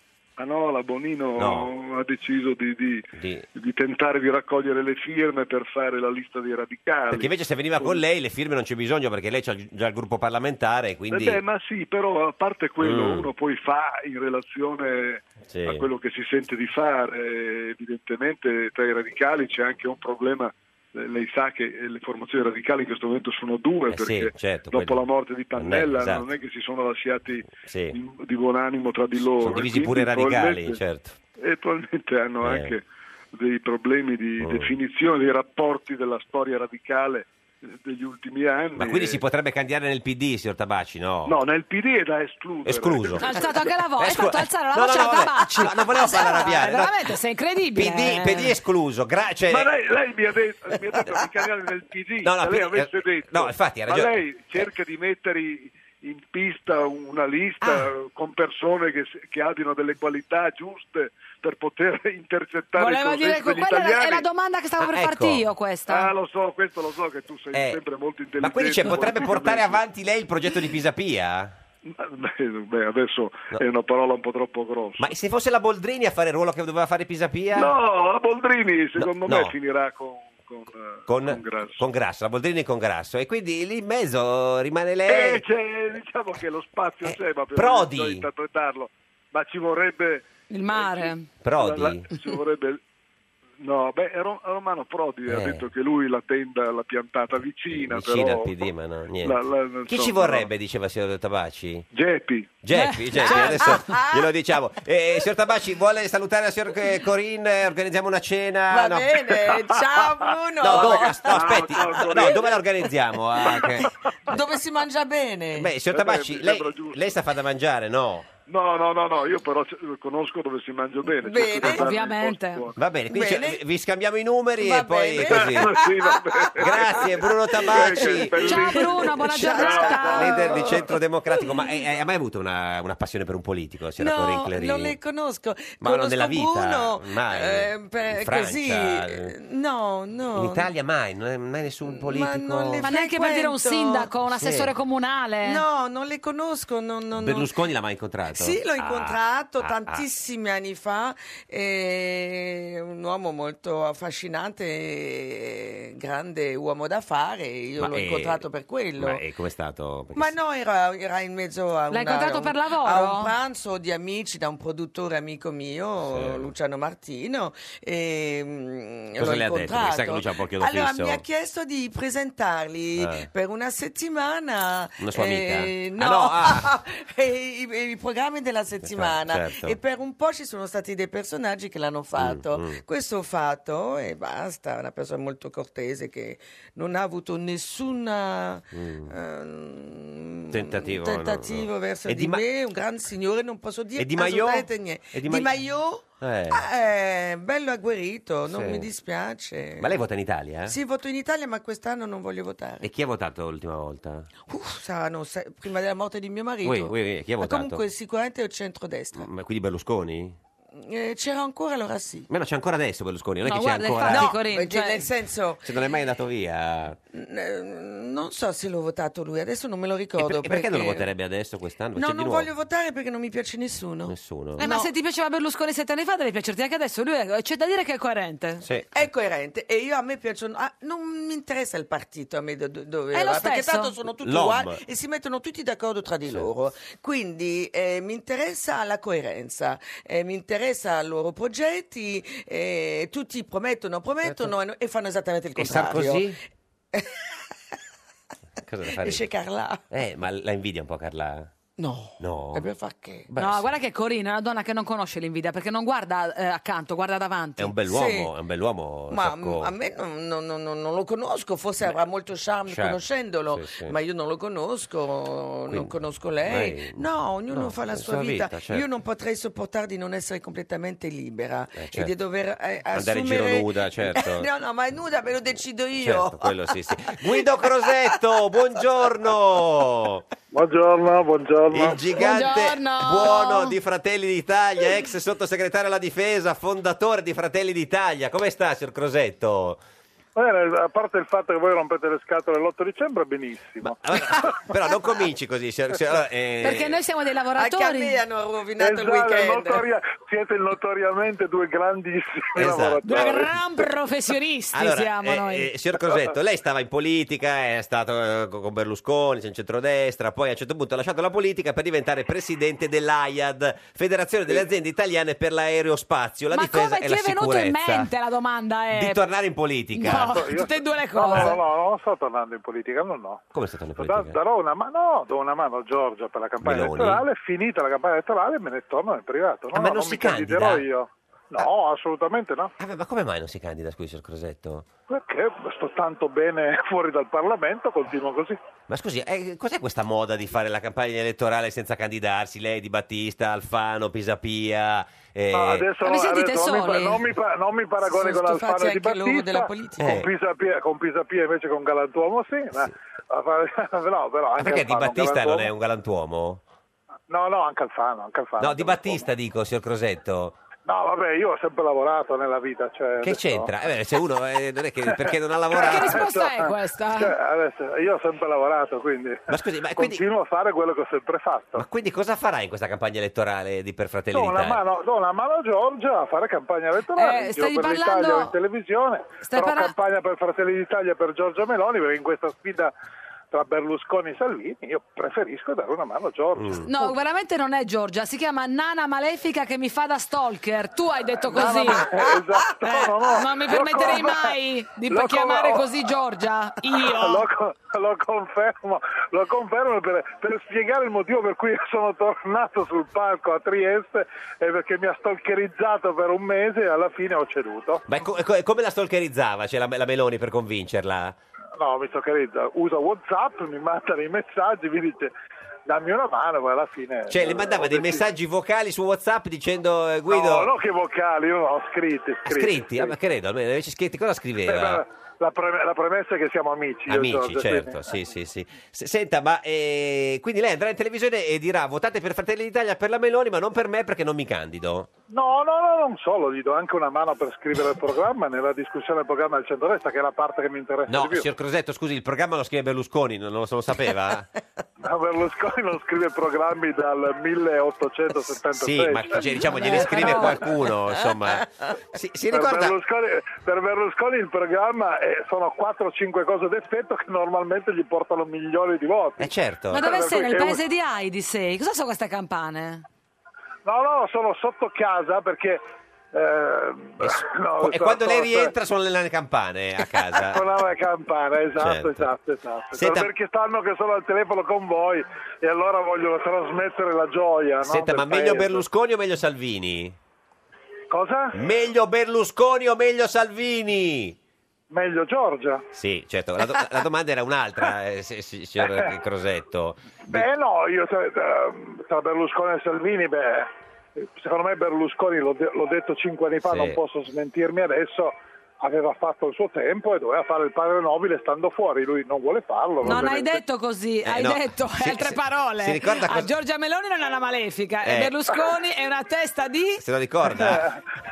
Ma no, la Bonino No. ha deciso di, di- di tentare di raccogliere le firme per fare la lista dei radicali. Perché invece se veniva con lei le firme non c'è bisogno perché lei ha già il gruppo parlamentare, quindi... Eh beh, ma sì, però a parte quello Mm. uno poi fa in relazione Sì. a quello che si sente di fare, evidentemente tra i radicali c'è anche un problema, Eh, lei sa che eh, le formazioni radicali in questo momento sono due, Eh sì, perché certo, dopo quello- la morte di Pannella Pannella, esatto. non è che si sono lasciati Sì. di, di buon animo tra di loro. Sono divisi e pure i quindi radicali, probabilmente- certo. E probabilmente hanno Eh. Mm. anche dei problemi di definizione dei rapporti della storia radicale eh, degli ultimi anni. Ma quindi E- si potrebbe candidare nel PD, signor Tabacci, no? No, nel PD è da escludere. Escluso. Ha alzato anche la voce, Eh, hai scusa- fatto alzare la No, no, voce no, a vabbè. Tabacci. No, non volevo farla Sarà- arrabbiare, no. Veramente, sei incredibile. PD, PD escluso, gra- cioè- Ma lei, lei mi ha detto, Eh, mi ha detto di cambiare nel PD, No, no, se lei quindi- avesse eh, detto. no, infatti, ha ragione. Ma lei cerca di mettere i- in pista una lista Ah. con persone che, s- che abbiano delle qualità giuste per poter intercettare Volevo il dire, consenso que- degli quella era- italiani. è la domanda che stavo Ah, per ecco. farti io, questa. Ah, lo so, questo lo so che tu sei Eh, sempre molto intelligente. Ma quindi cioè, potrebbe portare politicamente. avanti lei il progetto di Pisapia? Beh, beh, adesso è una parola un po' troppo grossa. Ma se fosse la Boldrini a fare il ruolo che doveva fare Pisapia? No, la Boldrini secondo No, me no. finirà con... con, eh, Con, con grasso. la Boldrini con grasso. E quindi lì in mezzo rimane lei. Eh, c'è- diciamo che lo spazio c'è, ma per Eh, Prodi. non interpretarlo. Ma ci vorrebbe... Il mare. Prodi. la- la- ci vorrebbe... No, beh, Ro- Romano Prodi ha Eh. detto che lui la tenda l'ha piantata vicina, Vicino però... al PD, ma no, niente. La- la- non Chi so, ci no. vorrebbe, diceva il signor Tabacci? Geppi. Geppi, Eh. Geppi, Ah. adesso glielo diciamo. Eh, signor Tabacci, vuole salutare la signora eh, Corinne? Organizziamo una cena? Va Ah, No. bene, ciao No, Bruno. dove, Ah, no, aspetti, no, dove la organizziamo? Ah, ok. Dove si mangia bene? Beh, Eh signor Tabacci, lei, lei sta fa da mangiare, no? No, no, no, no, io però c- conosco dove si mangia bene. cioè, cerco di darmi- Va bene, quindi Bene. cioè, vi scambiamo i numeri Va e poi bene. così. Sì, va bene. Grazie Bruno Tabacci. Che Ciao, bellissimo. Bruno, buona Ciao, giornata. Leader di Centro Democratico, ma eh, eh, ha mai avuto una, una passione per un politico, signora Corinne No, Clerini? non le conosco. Ma conosco non nella vita, Bruno, mai. eh, per- In Francia, così. eh. No, no. In Italia mai, non è mai nessun politico. le Ma neanche per dire un frequento. sindaco, un Sì. assessore comunale. No, non le conosco. Non, non- non- Berlusconi l'ha mai incontrato? Sì, l'ho Ah, incontrato ah, ah. tantissimi anni fa, è un uomo molto affascinante, eh, grande uomo d'affari, io Ma l'ho è- incontrato per quello. Ma eh, com'è stato? Perché Ma no, era, era in mezzo a, L'hai una- incontrato a un, per lavoro? a un pranzo di amici da un produttore amico mio, Sì. Luciano Martino. E, mm, Cosa l'ho le ha detto? incontrato. Perché sa che lui c'ha un pochino Allora fisso. mi ha chiesto di presentarli Ah. per una settimana. Una sua eh, amica? no, Ah, no, ah. i, i- i programmi della settimana. certo. E per un po' ci sono stati dei personaggi che l'hanno fatto. mm. Questo ho fatto e basta. Una persona molto cortese che non ha avuto nessuna. ehm, Mm. Tentativo, tentativo no, no. verso E di di Ma- me, un gran signore, non posso dire E Di Maio? assolutamente niente. E Di Di, Ma- Maio? Eh. Ah, eh, bello agguerrito, non Sì. mi dispiace. Ma lei vota in Italia? eh? Sì, voto in Italia, ma quest'anno non voglio votare. E chi ha votato l'ultima volta? Uff, saranno se- prima della morte di mio marito. Ui, ui, ui, chi ha Ma votato? comunque sicuramente è il centrodestra. Ma quindi Berlusconi? Mm. Eh, c'era ancora, allora sì. Ma no, c'è ancora adesso Berlusconi, non è No, che guarda, c'è ancora. infatti, No, Corinne, perché cioè- nel senso- Se non è mai andato via. N- eh, Non so se l'ho votato lui, adesso non me lo E, per- ricordo. e perché non lo voterebbe adesso quest'anno? C'è No, di non nuovo voglio votare perché non mi piace nessuno. nessuno. Eh, ma se ti piaceva Berlusconi sette anni fa, deve piacerti anche adesso. Lui è- c'è da dire che è coerente. Sì. È coerente e io a me piacciono. ah, non mi interessa il partito a me do- do- dove È lo va, perché stesso. tanto sono tutti L'OM. uguali e si mettono tutti d'accordo tra di loro. Quindi eh, mi interessa la coerenza, eh, mi interessa i loro progetti. eh, tutti promettono, promettono Certo. e no- e, fanno esattamente il E contrario. Sarkozy? Cosa da fare? Esce Carla. Eh, ma la invidia un po' Carla. No. No. E per far che? no, guarda che Corina è una donna che non conosce l'invidia perché non guarda eh, accanto, guarda davanti. È un bell'uomo, è un bell'uomo. Ma Sacco. m- a me non, non- non- non- non lo conosco, forse avrà molto charme certo, conoscendolo, sì, sì. ma io non lo conosco, non Quindi, conosco lei. lei- No, ognuno no, fa la la sua sua vita. vita, certo. Io non potrei sopportare di non essere completamente libera e di certo. dover eh, Andare in assumere... giro nuda, certo. no, no, ma è nuda, me lo decido io. Certo, quello sì, sì. Guido Crosetto, buongiorno. Buongiorno, buongiorno. Il gigante Buongiorno. buono di Fratelli d'Italia, ex sottosegretario alla difesa, fondatore di Fratelli d'Italia. Come sta, signor Crosetto? Bene, eh, a parte il fatto che voi rompete le scatole l'8 dicembre, benissimo. Però non cominci così, signor- signor- allora, eh, Perché noi siamo dei lavoratori. Anche a me hanno rovinato il Esatto, weekend. notoria- siete notoriamente due grandissimi Esatto. Due lavoratori. gran professionisti allora, siamo eh, noi. eh, signor Crosetto, lei stava in politica, è stato eh, con Berlusconi, c'è in centrodestra, poi a un certo punto ha lasciato la politica per diventare presidente dell'AIAD, Federazione delle Aziende Italiane per l'Aerospazio, la Ma difesa come e ti la è venuto in sicurezza. mente la domanda? eh? È... Di tornare in politica. No, Certo, Io- tutte e due le No, cose. no, no, no, non sto tornando in politica, no, no. Come è stata la Da- politica? darò una mano, no, do una mano a Giorgia per la campagna Meloni. elettorale, finita la campagna elettorale me ne torno nel privato. No, Ah, no, ma non non si mi candiderò candida? io. No, assolutamente no, Ah, beh, ma come mai non si candida, scusi, signor Crosetto? perché sto tanto bene fuori dal Parlamento, continuo così. Ma scusi, eh, cos'è questa moda di fare la campagna elettorale senza candidarsi? Lei di Battista, Alfano, Pisapia. eh, No, adesso, Ma vi sentite adesso non, mi, soli? pa- non mi pa- non mi paragoni Si sono con stufati Alfano di anche loro Battista, della politica. Eh. Con, Pisapia, con Pisapia invece con Galantuomo sì, ma- ma- no, però Ma anche perché Di Alfano, Battista non Galantuomo- è un galantuomo? No, no, anche Alfano, anche Alfano. No, Di Battista dico, signor Crosetto. No, vabbè, io ho sempre lavorato nella vita. Cioè, Che adesso- c'entra? Eh, beh, se uno eh, non è che perché non ha Ma che lavorato. risposta è Adesso- Cioè, questa? adesso, io ho sempre lavorato, quindi, Ma scusi, ma quindi- continuo a fare quello che ho sempre fatto. Ma quindi cosa farà in questa campagna elettorale di per Fratelli Do una, d'Italia? mano, do una mano a Giorgia a fare campagna elettorale Eh, in stai giro per parlando- l'Italia o in televisione, stai però parla- campagna per Fratelli d'Italia e per Giorgia Meloni, perché in questa sfida tra Berlusconi e Salvini io preferisco dare una mano a Giorgia. No, veramente non è Giorgia, si chiama Nana Malefica che mi fa da stalker. Tu hai detto No, così. no, no, esatto, Eh, no, no. Non mi Lo permetterei com- mai di lo com- chiamare così Giorgia. Lo, Io. co- lo confermo, lo confermo per, per spiegare il motivo per cui sono tornato sul palco a Trieste e perché mi ha stalkerizzato per un mese e alla fine ho ceduto. Ma è co- è co- è come la stalkerizzava cioè, la, la Meloni per convincerla? No, mi stalkerizza, usa Whatsapp, mi manda dei messaggi, mi dice dammi una mano, ma alla fine... Cioè, le mandava ho dei deciso- messaggi vocali su WhatsApp dicendo eh, Guido. No, no che vocali, io no, scritti, Ah, scritti. scritti, ah, ma credo, almeno invece scritti cosa Eh, scriveva? ma La, pre- la premessa è che siamo amici. io e Amici, Giorgio, certo, sì, sì, sì. S- Senta, ma eh, quindi lei andrà in televisione e dirà votate per Fratelli d'Italia per la Meloni, ma non per me perché non mi candido. No, no, no, non solo, gli do anche una mano per scrivere il programma, nella discussione del programma del centrodestra, che è la parte che mi interessa No, di più. signor Crosetto, scusi, il programma lo scrive Berlusconi, non lo, se lo sapeva? Eh, Ma Berlusconi non scrive programmi dal 1876. sì, ma cioè, diciamo gliene scrive qualcuno, insomma. Si, si Per ricorda... Berlusconi, per Berlusconi il programma è- sono 4-5 cose d'effetto che normalmente gli portano milioni di voti. Eh certo. Ma dove Per sei? cui Nel è un- paese di Heidi sei? Cosa sono queste campane? No, no, sono sotto casa perché... eh, E, s- no, e so- quando lei so- rientra suonano le campane a casa. Suonava la campana, esatto, Certo. esatto, esatto. Senta- Perché sanno che sono al telefono con voi e allora vogliono trasmettere la gioia. no, Senta, ma del meglio paese. Berlusconi o meglio Salvini? Cosa? Meglio Berlusconi o meglio Salvini? Meglio Giorgia. Sì, certo, la, do- la domanda era un'altra, eh, se- se- signor Crosetto. Beh no, io tra, tra- tra Berlusconi e Salvini, beh, secondo me Berlusconi, l'ho, de- l'ho detto cinque anni fa, Sì. non posso smentirmi adesso, aveva fatto il suo tempo e doveva fare il padre nobile stando fuori, lui non vuole farlo. Non hai ovviamente. detto così, Oh, Eh, hai no. detto Si- altre si- parole. si ricorda A cosa- Giorgia Meloni non è una malefica e Eh. Berlusconi è una testa di... Se lo ricorda? Eh,